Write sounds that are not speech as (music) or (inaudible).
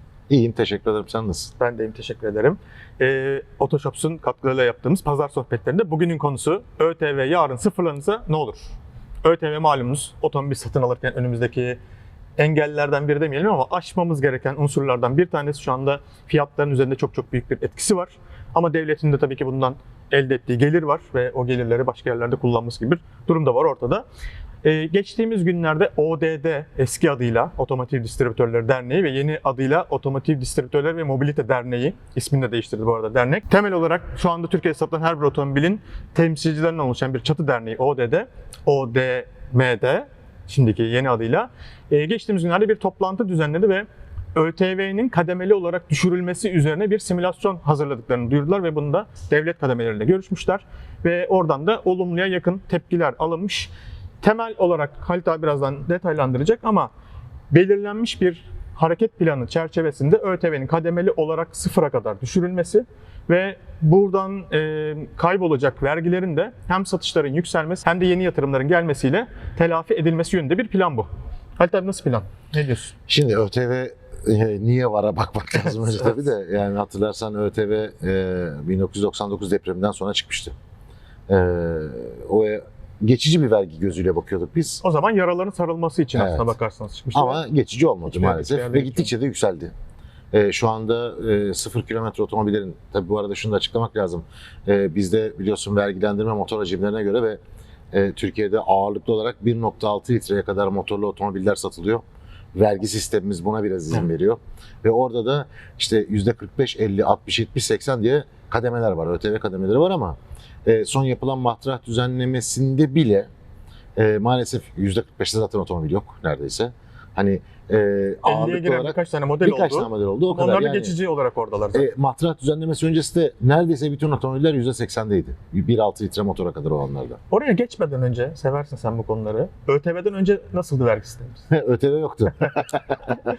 İyiyim, teşekkür ederim. Sen nasılsın? Ben deyim teşekkür ederim. Ee, Otoshops'un katkılarıyla yaptığımız pazar sohbetlerinde bugünün konusu ÖTV yarın sıfırlanırsa ne olur? ÖTV malumunuz otomobil satın alırken önümüzdeki engellerden biri demeyelim ama aşmamız gereken unsurlardan bir tanesi şu anda fiyatların üzerinde çok çok büyük bir etkisi var. Ama devletin de tabii ki bundan elde ettiği gelir var ve o gelirleri başka yerlerde kullanması gibi bir durum da var ortada. Ee, geçtiğimiz günlerde ODD eski adıyla Otomotiv Distribütörleri Derneği ve yeni adıyla Otomotiv Distribütörleri ve Mobilite Derneği ismini de değiştirdi bu arada dernek. Temel olarak şu anda Türkiye'de satılan her bir otomobilin temsilcilerinden oluşan bir çatı derneği ODD, ODMD şimdiki yeni adıyla ee, geçtiğimiz günlerde bir toplantı düzenledi ve ÖTV'nin kademeli olarak düşürülmesi üzerine bir simülasyon hazırladıklarını duyurdular ve bunu da devlet kademeleriyle görüşmüşler ve oradan da olumluya yakın tepkiler alınmış. Temel olarak Halit abi birazdan detaylandıracak ama belirlenmiş bir hareket planı çerçevesinde ÖTV'nin kademeli olarak sıfıra kadar düşürülmesi ve buradan e, kaybolacak vergilerin de hem satışların yükselmesi hem de yeni yatırımların gelmesiyle telafi edilmesi yönünde bir plan bu. Halit abi nasıl plan? Ne diyorsun? Şimdi ÖTV e, niye vara bakmak (laughs) lazım önce tabii de. Yani hatırlarsan ÖTV e, 1999 depreminden sonra çıkmıştı. E, o geçici bir vergi gözüyle bakıyorduk biz. O zaman yaraların sarılması için Evet. aslına bakarsanız çıkmıştı. Ama geçici olmadı yerde- maalesef ve gittikçe de yükseldi. E, şu anda e, sıfır kilometre otomobillerin, tabii bu arada şunu da açıklamak lazım. E, bizde biliyorsun vergilendirme motor hacimlerine göre ve e, Türkiye'de ağırlıklı olarak 1.6 litreye kadar motorlu otomobiller satılıyor. Vergi sistemimiz buna biraz izin veriyor. Ve orada da işte %45, 50, 60, 70, 80 diye kademeler var. ÖTV kademeleri var ama e, son yapılan matrah düzenlemesinde bile e, maalesef %45'te zaten otomobil yok neredeyse. Hani e, 50'ye ağırlıklı giren olarak birkaç tane model birkaç oldu. tane model oldu. O kadar Onlar da yani. geçici olarak oradalar zaten. E, matrah düzenlemesi öncesi de neredeyse bütün otomobiller %80'deydi. 1.6 litre motora kadar olanlarda. Oraya geçmeden önce, seversin sen bu konuları. ÖTV'den önce nasıldı vergi sistemimiz? (laughs) ÖTV yoktu.